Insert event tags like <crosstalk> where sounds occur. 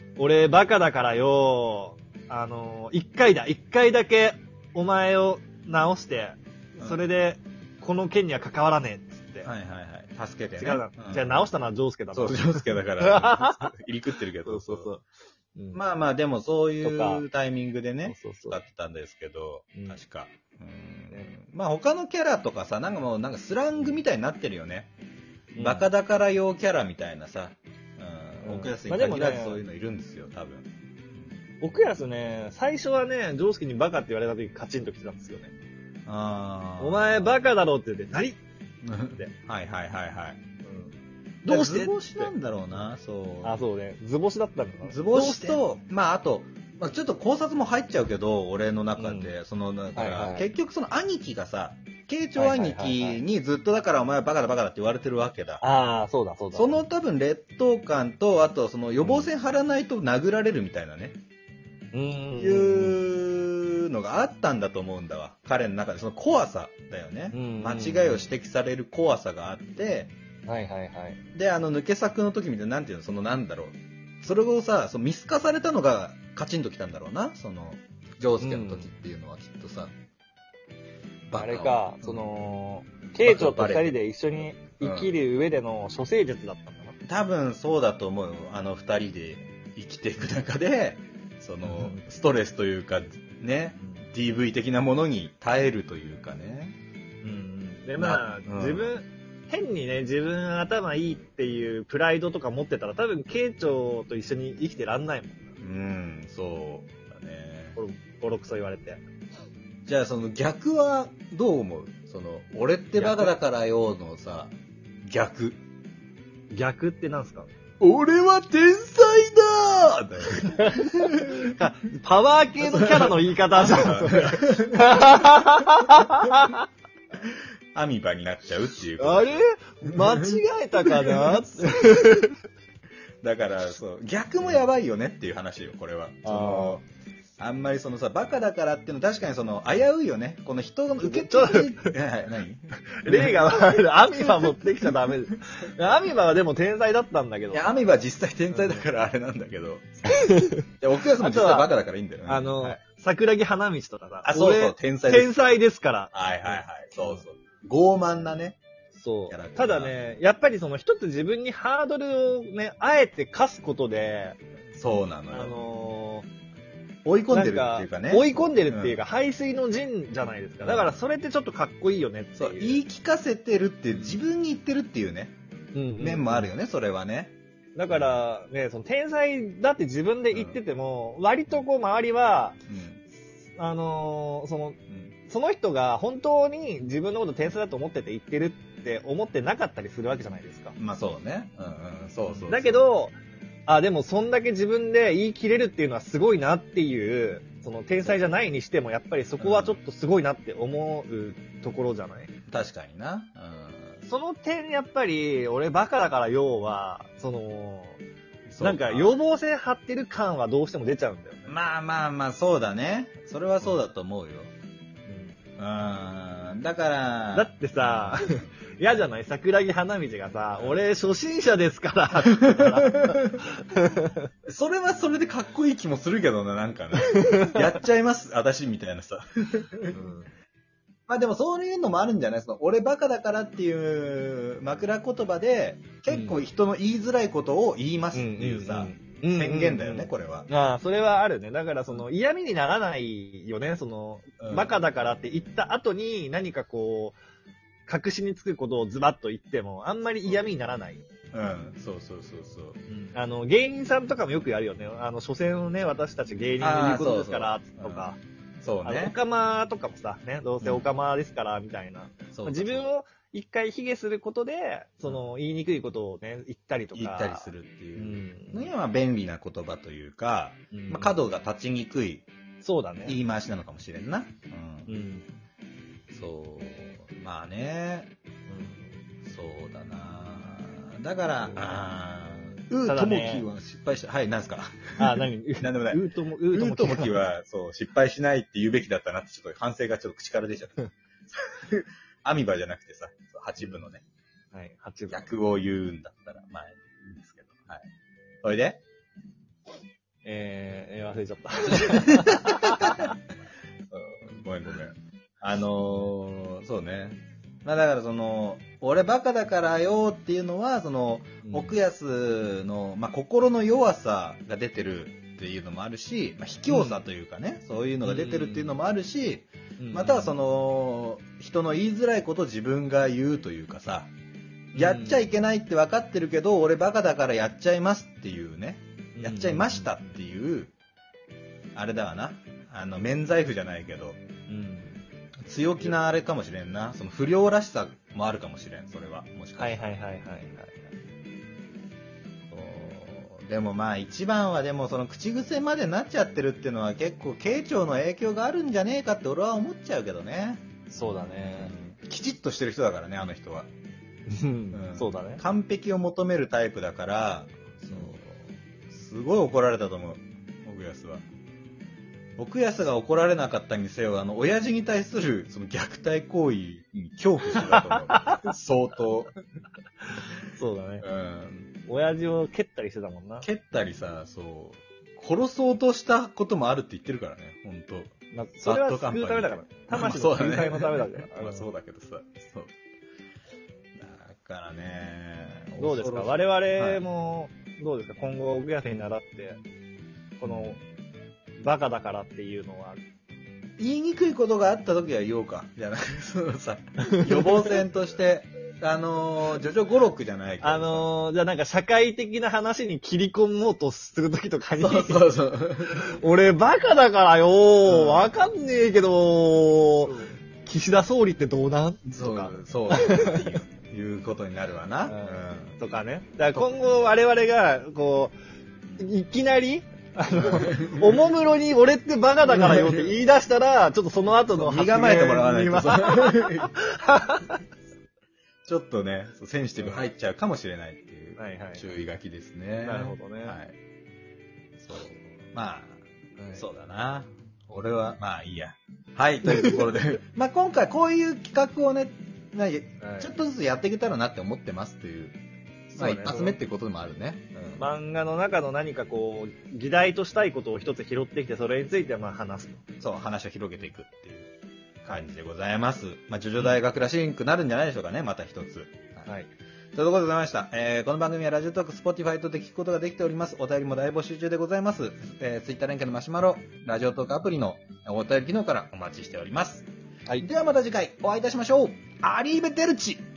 俺バカだからよ、あの、一回だ、一回だけお前を直して、うんそれで、この件には関わらねえ、っつって。はいはいはい。助けて、違ね。うな、じゃあ直したのはジョースケだそとう、ジョースケだ <laughs> から。入りくってるけそど。うそうそう。うんまあまあ、でもそういとかうタイミングでね、そうそ使うそっう。てたんですけど、うん確か。うんねまあ他のキャラとかさ、なんかもうなんかスラングみたいになってるよね。うんバカだから用キャラみたいなさ。うん。うん奥安にまあでも限ねらずそういうのいるんですよ、多分。奥安ね、最初はね、ジョースケにバカって言われた時カチンと来てたんですよね。ああ。お前バカだろって言って、 <laughs> 何って。はいはいはいはい。どうして図星なんだろうな、そう。あ、そうね。図星だったのかな図星、と、まああと、まあ、ちょっと考察も入っちゃうけど、俺の中で、その、だから、はいはい結局その兄貴がさ、慶長兄貴にずっとだからお前はバカだバカだって言われてるわけだ。ああ、そうだ、そうだ。その、多分劣等感と、あとその予防線張らないと殴られるみたいなね、うん。いうのがあったんだと思うんだわ。彼の中で、その怖さだよね。うん間違いを指摘される怖さがあって、はいはいはい。で、あの、抜け作の時みたいな、なんていうの、そのなんだろう。それをさ、その見透かされたのがカチンときたんだろうな、その、ジョースケの時っていうのはきっとさ。バカあをれか、そ、の、慶長と二人で一緒に生きる上での処世術だったんだな。多分そうだと思うよあの二人で生きていく中でそのうんストレスというかね DV 的なものに耐えるというかねうんで、まあ、うん自分、変にね、自分頭いいっていうプライドとか持ってたら、多分、慶長と一緒に生きてらんないもん。うんそうだねボロボロクソ言われて。じゃあその逆はどう思うその「俺ってバカだからよ」のさ逆逆ってなんすか「俺は天才だ!」だよ <laughs> パワー系のキャラの言い方じゃ <laughs> <laughs> ん。アミバになっちゃうっていうことあれ間違えたかなだから、そう、逆もやばいよねっていう話よ、これは。その <laughs> あんまりそのさ、バカだからっていうの確かにその、危ういよね。この人の受けちょ取っ <laughs> とり、え何例が悪い。アミバ持ってきちゃダメです。アミバはでも天才だったんだけどい。や、アミバ実際天才だからあれなんだけ <laughs> ど。いや、奥安も実際バカだからいいんだよね。あの、はい桜木花道とかさ。あ、そうそう、俺天才で天す。才ですから。はいはいはい、そうそう。傲慢なね。そキャラクう。ターただね、やっぱりその一つ自分にハードルをね、あえて課すことで、そうなのあよ。の追いー、込んでるっていうかなね。ん追い込んでるっていうか、排水の陣じゃないですか。だからそれってちょっとかっこいいよねっていう。そう、言い聞かせてるって自分に言ってるっていうね、うんうん面もあるよね、それはね。だから、ね、その天才だって自分で言ってても、割とこう周りは、うんあのーその、うんその人が本当に自分のこと天才だと思ってて言ってるって思ってなかったりするわけじゃないですか。まあそうね。うんうん、そうそうそうだけ、ど、あ、でもそんだけ自分で言い切れるっていうのはすごいなっていう、その天才じゃないにしても、やっぱりそこはちょっとすごいなって思うところじゃない。確かにな。その点、やっぱり、俺バカだから要は、その、うん。なんか予防線張ってる感はどうしても出ちゃうんだよね。まあまあまあ、そうだね。それはそうだと思うよ。うん。だから、だってさ、嫌じゃない桜木花道がさ、俺初心者ですから。 <laughs> それはそれでかっこいい気もするけどな、なんかね。 <laughs> やっちゃいます、私みたいなさ。まあでもそういうのもあるんじゃないその、俺バカだからっていう枕言葉で、結構人の言いづらいことを言いますっていうさ、宣言だよね、これは。れ。ああ、それはあるね。だからその嫌味にならないよね。その、うんバカだからって言った後に何かこう、隠しにつくことをズバッと言っても、あんまり嫌味にならない。うん、そうそうそうそう。あの、芸人さんとかもよくやるよね。あの、所詮をね、私たち芸人の言うことですから、とか。そうあの、オね。カマとかもさ、ね、どうせオカマですから、みたいな。そう自分を一回卑下することで、その、言いにくいことをね、言ったりとか。言ったりするってういう。のにん。は便利な言葉というか、うんまあ、角が立ちにくいそうだね。言い回しなのかもしれんな。う。うんん。そう。まあね。そうだな。だから、あーうたーだともねきは失敗し、はい、なんすか。 <laughs> あ、何うなんでもない。ううとも、うーともきは。は、そう、失敗しないって言うべきだったなって、ちょっと反省がちょっと口から出ちゃ <laughs> った。アミバじゃなくてさ、八部のね、 <laughs> はい、八分。逆を言うんだったら、まあ、いいんですけど。はい。それでえー、えー忘れちゃ <laughs> った。うんごめんごめん。あのー、そうね。まあだからその、俺バカだからよっていうのは、その、奥安の、まあ、心の弱さが出てるっていうのもあるし、まあ、卑怯さというかね、そういうのが出てるっていうのもあるし、う <laughs> んまたはそ、の、人の言いづらいことを自分が言うというかさ、やっちゃいけないって分かってるけど、俺バカだからやっちゃいますっていうね、うんやっちゃいました。っていう、あれだわな。あの、免罪符じゃないけど、うん。強気なあれかもしれんな。その不良らしさもあるかもしれん、それは。もしかはいしたはいら。はいはいはい。そうでもまあ一番はでもその口癖までなっちゃってるっていうのは結構慶長の影響があるんじゃねえかって俺は思っちゃうけどね。そうだね。きちっとしてる人だからね、あの人は。うんそうだね。完璧を求めるタイプだから、そう。すごい怒られたと思う、奥安は。奥安が怒られなかったにせよ、あの、親父に対する、その虐待行為に恐怖してたと思う。相当。そうだね。うん。親父を蹴ったりしてたもんな。蹴ったりさ、そう、殺そうとしたこともあるって言ってるからね、ほんと。まあ、それは救うためだから。魂の救いのためだから。まあそうだ。だけどさ、そう。だからね、どうです恐かろしい我々も、どうですか今後、奥安に習って、この、バカだからっていうのは、言いにくいことがあった時は言おうか。じゃなくて、そのさ、予防線として、あのー、ジョジョ5、6じゃないけどさあのー、じゃあなんか社会的な話に切り込もうとするときとかに、そうそうそう。俺バカだからよー、うんわ、かんねえけどー、岸田総理ってどうなんそとかう、そう、いういうことになるわな。うんうんとかね。だから今後我々が、こう、いきなり、あ <laughs> の、おもむろに俺ってバカだからよって言い出したら、ちょっとその後の身構えてもらわないと発言にはさ。 <laughs> ちょっとね、そうセンシティブ入っちゃうかもしれないっていうはいはい注意書きですね。なるほどねはい。そう。まあ、はいそうだな。俺は、まあいいや。はい、というところで。 <laughs> まあ今回こういう企画をね、なんかはいちょっとずつやっていけたらなって思ってますという、まあそうね一発目っていうことでもあるね。うん漫画の中の何かこう、議題としたいことを一つ拾ってきて、それについてまあ話す。そう、話を広げていくっていう感じでございます。まあ、ジョジョ大学らしくなるんじゃないでしょうかね、また一つ。はい。ということでございました。えーこの番組はラジオトーク、スポティファイとで聞くことができております。お便りも大募集中でございます。えー、ツイッター連携のマシュマロ、ラジオトークアプリのお便り機能からお待ちしております。はいではまた次回お会いいたしましょう。アリーベデルチ